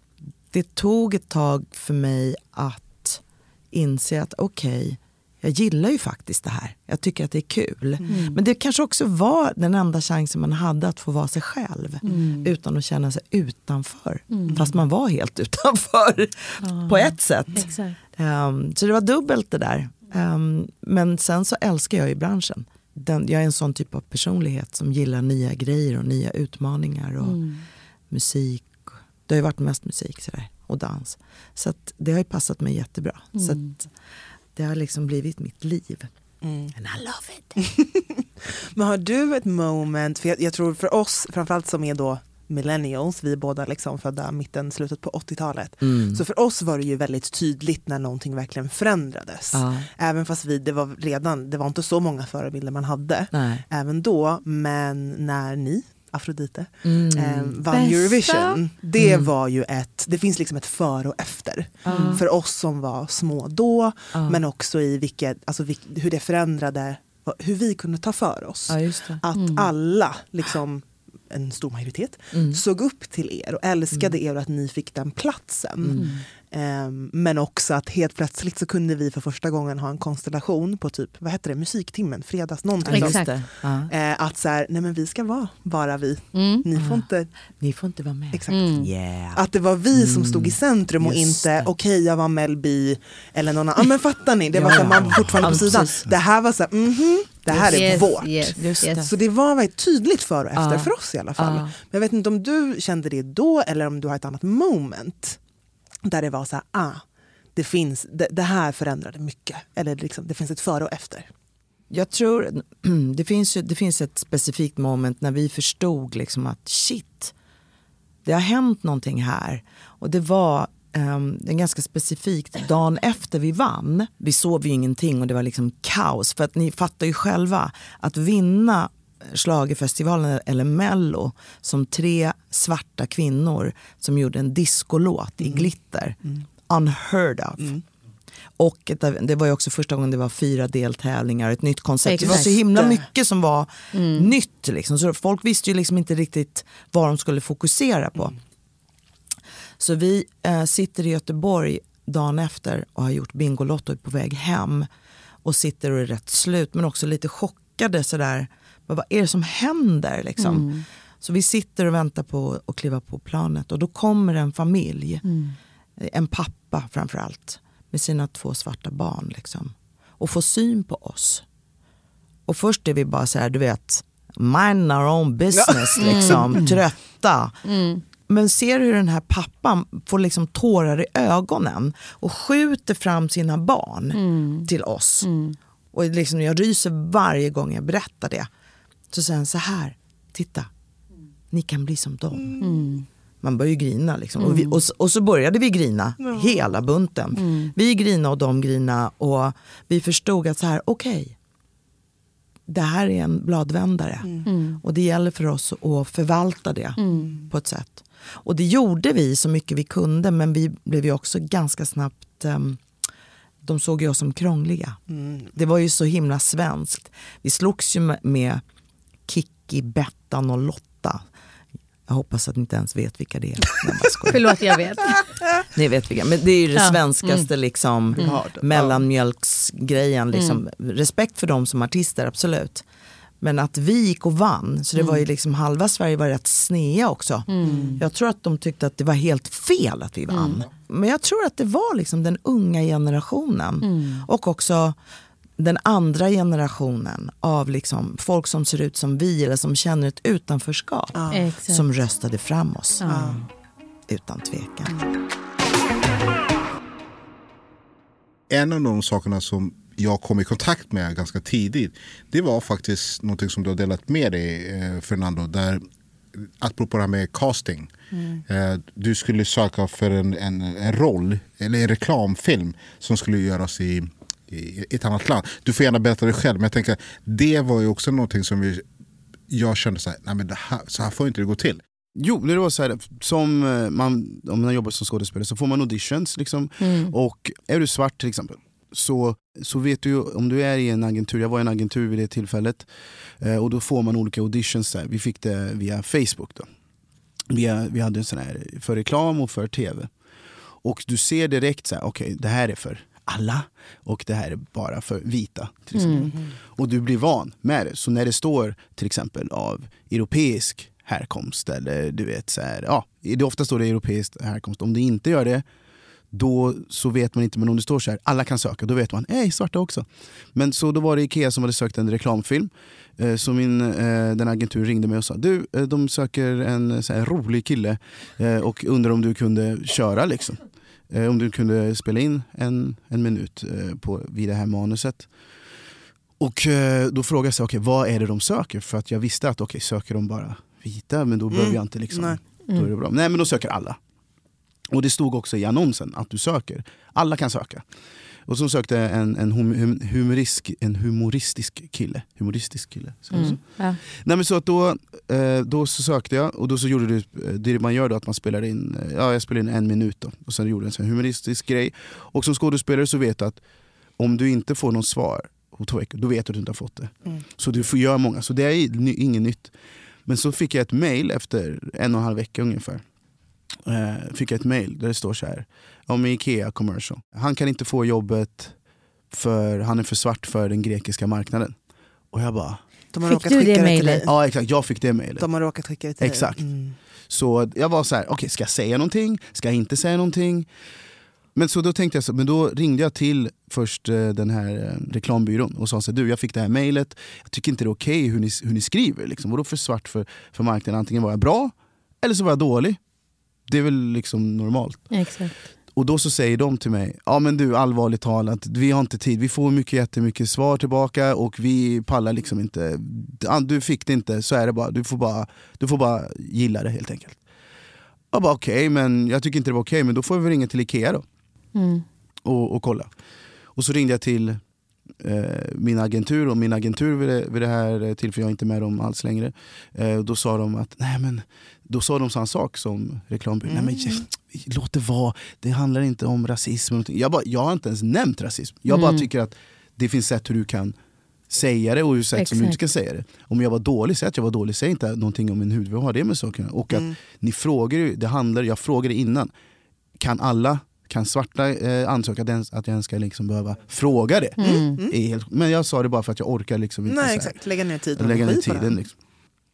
det tog ett tag för mig att inse att okej, jag gillar ju faktiskt det här. Jag tycker att det är kul. Men det kanske också var den enda chansen man hade att få vara sig själv. Utan att känna sig utanför. Fast man var helt utanför på ett sätt. Ehm, så det var dubbelt det där. Ehm, men sen så älskar jag ju branschen. Den, jag är en sån typ av personlighet som gillar nya grejer och nya utmaningar och musik. Det har ju varit mest musik sådär, och dans. Så det har ju passat mig jättebra. Så att det har liksom blivit mitt liv. And I love it. Men har du ett moment, för jag, jag tror för oss, framförallt som är då millennials, vi är båda liksom födda mitten, slutet på 80-talet. Så för oss var det ju väldigt tydligt när någonting verkligen förändrades. Ja. Även fast vi, det var redan, det var inte så många förebilder man hade. Nej. Även då, men när ni Afrodite, Mm. eh, vann Bästa. Eurovision. Det Mm. var ju ett, det finns liksom ett före och efter. Ja. För oss som var små då, men också i vilket, alltså hur det förändrade, hur vi kunde ta för oss. Ja, just det. Att Mm. alla, liksom en stor majoritet, Mm. såg upp till er och älskade er och att ni fick den platsen. Mm. Ehm, men också att helt plötsligt så kunde vi för första gången ha en konstellation på typ, vad heter det, musiktimmen, fredags, någonting. Exakt. Just det. Ja. Eh, att så här, nej men vi ska vara bara vi. Mm. Ni får Ah. inte, Ni får inte vara med. exakt. Mm. Yeah. Att det var vi som Mm. stod i centrum och Just inte okej jag var Mel B eller någon annan. Ja men fattar ni? Det var Ja, så här, man ja. fortfarande på Ja, sidan. Det här var så här, mhm, det här är Yes, vårt. yes, Just yes. Så det var väldigt tydligt för och efter, Ja. för oss i alla fall. Ja. Men jag vet inte om du kände det då eller om du har ett annat moment. Där det var så här, ah, det, finns, det, det här förändrade mycket. Eller liksom, det finns ett före och efter. Jag tror det finns, ju, det finns ett specifikt moment när vi förstod liksom att shit, det har hänt någonting här. Och det var um, en ganska specifikt dagen efter vi vann. Vi sov ju ingenting och det var liksom kaos. För att ni fattar ju själva att vinna schlagerfestivalen eller mello som tre svarta kvinnor som gjorde en discolåt i glitter. Unheard of. Och ett, det var ju också första gången det var fyra deltävlingar, ett nytt koncept. Det var så Exakt. himla mycket som var nytt. Liksom. Så folk visste ju liksom inte riktigt vad de skulle fokusera på. Så vi eh, sitter i Göteborg dagen efter och har gjort Bingolotto på väg hem. Och sitter och är rätt slut men också lite chockade sådär. Men vad är det som händer liksom? Så vi sitter och väntar på att kliva på planet och då kommer en familj. En pappa framförallt med sina två svarta barn liksom. Och får syn på oss. Och först är vi bara så här, du vet, mind our own business liksom, trötta. Men ser hur den här pappan får liksom tårar i ögonen och skjuter fram sina barn till oss. Och liksom jag ryser varje gång jag berättar det. Så säger han så här, titta, ni kan bli som dem. Man börjar ju grina liksom. Och, vi, och, s- och så började vi grina, hela bunten. Vi grina och de grina och vi förstod att så här, okej, det här är en bladvändare. Och det gäller för oss att förvalta det på ett sätt. Och det gjorde vi så mycket vi kunde men vi blev ju också ganska snabbt ehm, de såg ju oss som krångliga. Det var ju så himla svenskt. Vi slogs ju med, Kikki, Bettan och Lotta. Jag hoppas att ni inte ens vet vilka det är. Förlåt, jag vet. Ni vet vilka. Men det är ju det Ja. svenskaste liksom, mellanmjölksgrejen. Liksom. Respekt för dem som artister, absolut. Men att vi gick och vann, så det var ju liksom halva Sverige var rätt snea också. Jag tror att de tyckte att det var helt fel att vi vann. Men jag tror att det var liksom den unga generationen. Och också den andra generationen av liksom folk som ser ut som vi eller som känner ett utanförskap. Exakt. Som röstade fram oss. Utan tvekan. En av de sakerna som jag kom i kontakt med ganska tidigt. Det var faktiskt någonting som du har delat med dig eh, Fernando. Där, apropå det här med casting. Eh, du skulle söka för en, en, en roll, eller en reklamfilm som skulle göras i, i ett annat land. Du får gärna berätta det själv men jag tänker det var ju också någonting som vi, jag kände så här, nej men det här, så här får inte det gå till. Jo, det var så här, som eh, man, om man jobbar som skådespelare så får man auditions. Liksom. Och är du svart till exempel så, så vet du ju om du är i en agentur, jag var i en agentur vid det tillfället eh, och då får man olika auditions där. Vi fick det via Facebook då. Via, vi hade en sån här för reklam och för tv. Och du ser direkt så här, okej det här är för alla och det här är bara för vita. Till exempel. Och du blir van med det. Så när det står till exempel av europeisk härkomst eller du vet så här, ja, det ofta står det europeisk härkomst. Om det inte gör det då så vet man inte, men om det står så här, alla kan söka, då vet man, hej svarta också. Men så då var det Ikea som hade sökt en reklamfilm. Eh, så min, eh, den agentur ringde mig och sa, du eh, de söker en så här, rolig kille och undrar om du kunde köra liksom. Om du kunde spela in en, en minut på, vid det här manuset. Och då frågade jag, så, okay, vad är det de söker? För att jag visste att okay, söker de bara vita, men då behöver jag inte liksom, Nej. då är det bra. Nej men de söker alla. Och det stod också i annonsen att du söker. Alla kan söka. Och så sökte en, en, hum, hum, humorisk, en humoristisk kille. Humoristisk kille. Mm. Ja. Nej, men så att då, eh, då så sökte jag och då så gjorde du, eh, det man gör då att man spelar in, eh, ja jag spelade in en minut då. Och sen gjorde jag en humoristisk grej. Och som skådespelare så vet du att om du inte får något svar på två veckor, då vet du att du inte har fått det. Mm. Så du får göra många, så det är inget nytt. Men så fick jag ett mail efter en och en halv vecka ungefär. Eh, fick jag ett mail där det står så här, om Ikea commercial. Han kan inte få jobbet för han är för svart för den grekiska marknaden. Och jag bara, De har Fick råkat du det skicka det till mejlet? ja exakt, jag fick det mailet. De har råkat skicka det till Exakt. dig. Mm. Så jag var så här, okej ska jag säga någonting? Ska jag inte säga någonting? Men så då tänkte jag, så, men då ringde jag till först eh, den här eh, reklambyrån och sa så här, du jag fick det här mejlet, jag tycker inte det är okej hur, ni, hur ni skriver. Liksom. Vadå för svart för, för marknaden? Antingen var jag bra eller så var jag dålig. Det är väl liksom normalt. Exakt. Och då så säger de till mig, ja men du allvarligt talat, vi har inte tid, vi får mycket jättemycket svar tillbaka och vi pallar liksom inte. Du fick det inte, så är det bara. Du får bara, du får bara gilla det helt enkelt. Jag bara okej, men jag tycker inte det var okej, men då får vi ringa till Ikea då Mm. och, och kolla. Och så ringde jag till min agentur och min agentur vid det, vid det här eh, tillfället, jag är inte med dem alls längre. Eh, då sa de att, nej men, då sa de samma sak som reklambyrån. Nej, men, låt det vara, det handlar inte om rasism. eller någonting." Jag, bara, jag har inte ens nämnt rasism. Jag bara Mm. tycker att det finns sätt hur du kan säga det och hur sätt som du inte ska säga det. Om jag var dålig, säg att jag var dålig. Säg inte någonting om min hud, vad har det med saken Och att Mm. ni frågar, det handlar, jag frågade innan, kan alla, kan svarta eh, ansöka att att jag ens ska liksom behöva fråga det? Mm. Är helt, men jag sa det bara för att jag orkar liksom inte Nej exakt, lägga ner tiden och lägga ner energi på det. tiden. Liksom.